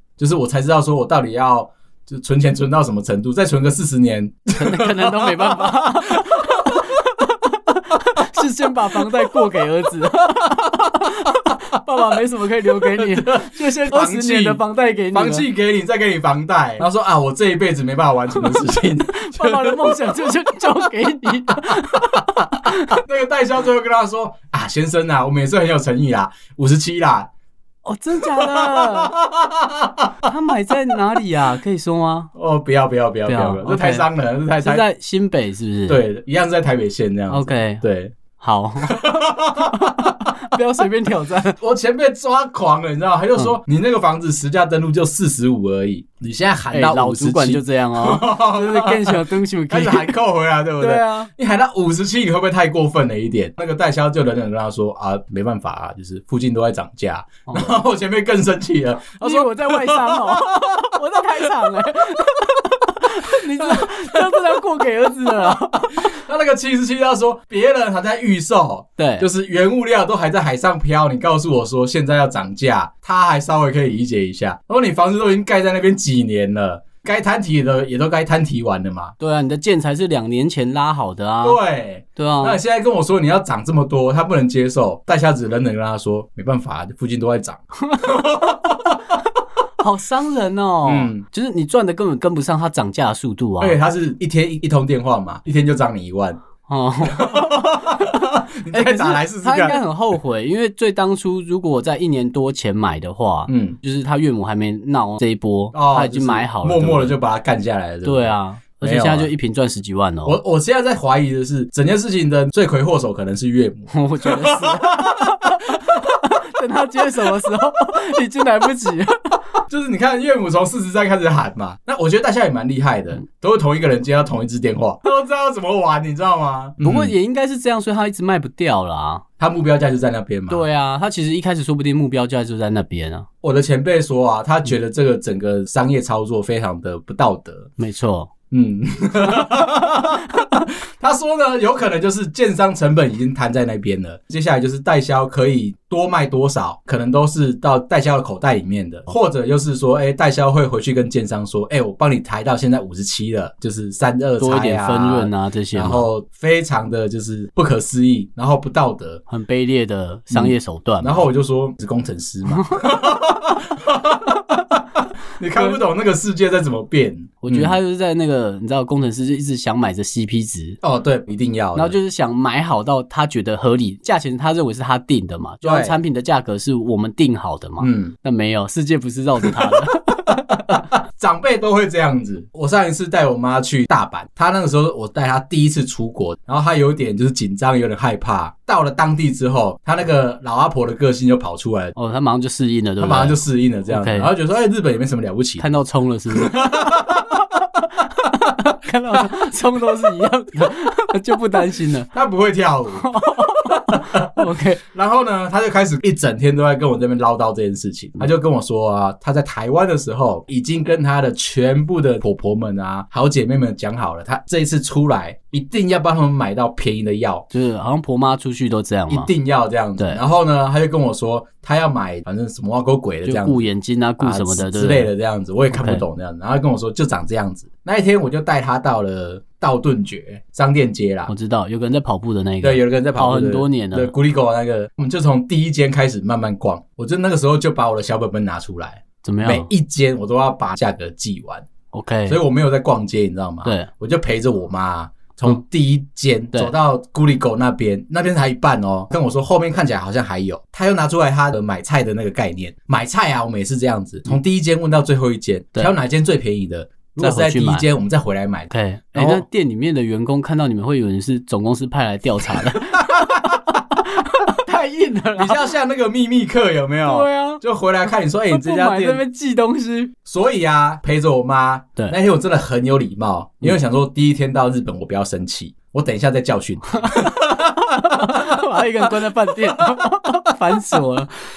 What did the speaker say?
就是我才知道说我到底要就存钱存到什么程度，再存个四十年，可能 可能都没办法。是先把房贷过给儿子， 爸爸没什么可以留给 你，就先二啊房十契年的房贷给你了。房契给你，再给你房贷，然后说啊，我这一辈子没办法完成的事 情。爸爸的梦想就就交给你。 那个代销最后跟他说啊，先生啊，我们也是很有诚意啦，五十七啦，哦，真假的？ 他买在哪里啊？可以说吗？哦，不要不要不要不不要要，不要这太 OK 伤人，这太是伤。在新北，是不是？对，一样是在台北县这样子。 ，OK，对， 好，不要随便挑战。我前面抓狂了，你知道吗？他就嗯说、你那个房子实价登录就四十五而已，你现在喊哎，到老五主十管七就，这样哦， 就是更小东西开可以始。喊扣回来，对不对？ 对啊，你喊到五十七，你会不会太过分了一点？那个代销就冷冷地跟他说啊，没办法啊，就是附近都在涨价。哦 然后我前面更生气了，他说我在外商哦， 我在台场哎。你这这是要过给儿子的啊？ 他那个七十七他说别人还在预售，对就，是原物料都还在海上漂，你告诉我说现在要涨价，他还稍微可以理解一下。然后你房子都已经盖在那边几年了，该摊提的也都该摊提完了嘛。对啊，你的建材是两年前拉好的啊。对，哎对啊那，你现在跟我说你要涨这么多，他不能接受，代销只冷冷地跟他说没办法，附近都在涨。啊好伤人哦。嗯哎就是你赚的根本跟不上它涨价的速度啊而。且他是一天一一通电话哎嘛，一天就涨你一万，哦，你哎，再可是打来试试他应该看。很后悔，因为最当初如果我在一年多前买的话，嗯，就是他岳母还没闹这一波，哦，他已经买好了，就是默默的对就把它干下来了。不不对对。啊，而且现在就一瓶赚十几万哦，我我现在在怀疑的是，整件事情的罪魁祸首可能是岳母。 我觉得是。等他接手的时候，已经来不及了。就是你看岳母从四十三开始喊嘛，那我觉得大家也蛮厉害的，都是同一个人接到同一支电话，都知道怎么玩，你知道吗？不过嗯也应该是这样，所以他一直卖不掉啦。他目标价就在那边嘛。，对啊，他其实一开始说不定目标价就在那边啊。我的前辈说啊，他觉得这个整个商业操作非常的不道德。没错，嗯， 他说呢，有可能就是建商成本已经摊在那边了，接下来就是代销可以多卖多少，可能都是到代销的口袋里面的，或者就是说，哎、代销会回去跟建商说，哎、我帮你抬到现在五十七了，就是三二多一点分润啊这些嘛然，后非常的就是不可思议，然后不道德，很卑劣的商业手段嘛。嗯然后我就说是工程师 嘛，你看不懂那个世界在怎么变，我觉得嗯他就是在那个，你知道，工程师就一直想买着 CP 值，哦对，一定要的，然后就是想买好到他觉得合理价钱，他认为是他定的嘛，就像对产品的价格是我们定好的嘛。嗯。但没有，世界不是绕着他 的。长辈都会这样子。我上一次带我妈去大阪，她那个时候我带她第一次出国，然后她有点就是紧张，有点害怕。到了当地之后，她那个老阿婆的个性就跑出来了，哦，他马上就适应了，对她不对？马上就适应了这样子， OK 然后觉得说，哎、日本也没什么了不起。看到葱了，是不是？看到葱都是一样的， 就不担心了。她不会跳舞， OK，然后呢，她就开始一整天都在跟我这边唠叨这件事情。她就跟我说啊，她在台湾的时候已经跟她的全部的婆婆们啊、好姐妹们讲好了，她这一次出来一定要帮他们买到便宜的药，就是好像婆妈出去都这样一嘛，定要这样子。对然后呢，他就跟我说他要买，反正什么挖沟鬼的这就样顾子。眼睛啊，顾啊什么的，之对之不类对？的这样子，我也看不 OK 懂这样子。然后他跟我说就长这样子。那一天我就带他到了道顿崛商店街啦我，知道有个人在跑步的那个，对，有一个人在跑跑步哦很的多年了对，古力狗那个，我们就从第一间开始慢慢逛。我就那个时候就把我的小本本拿出来，怎么每样一间我都要把价格记完，哦？OK，所以我没有在逛街，你知道吗？，哎对，嗯我就陪着我妈从第一间对走到孤立狗那边，那边才一半哦。跟我说后面看起来好像还有，他又拿出来他的买菜的那个概念，买菜啊，我们也是这样子，从第一间问到最后一间，嗯对挑哪间最便宜的。如果是在第一间，我们再回来买。 OK，哎、然后那 店里面的员工看到你们，会有人是总公司派来调查的，太硬了比啦。较像那个秘密课有没有？对啊，就回来看你说，哎、你这不家 买店这边寄东西，所以啊，陪着我妈，对那天我真的很有礼貌，因为我想说第一天到日本我不要生气，我等一下再教训你，把他一个人关在饭店， 烦死我了。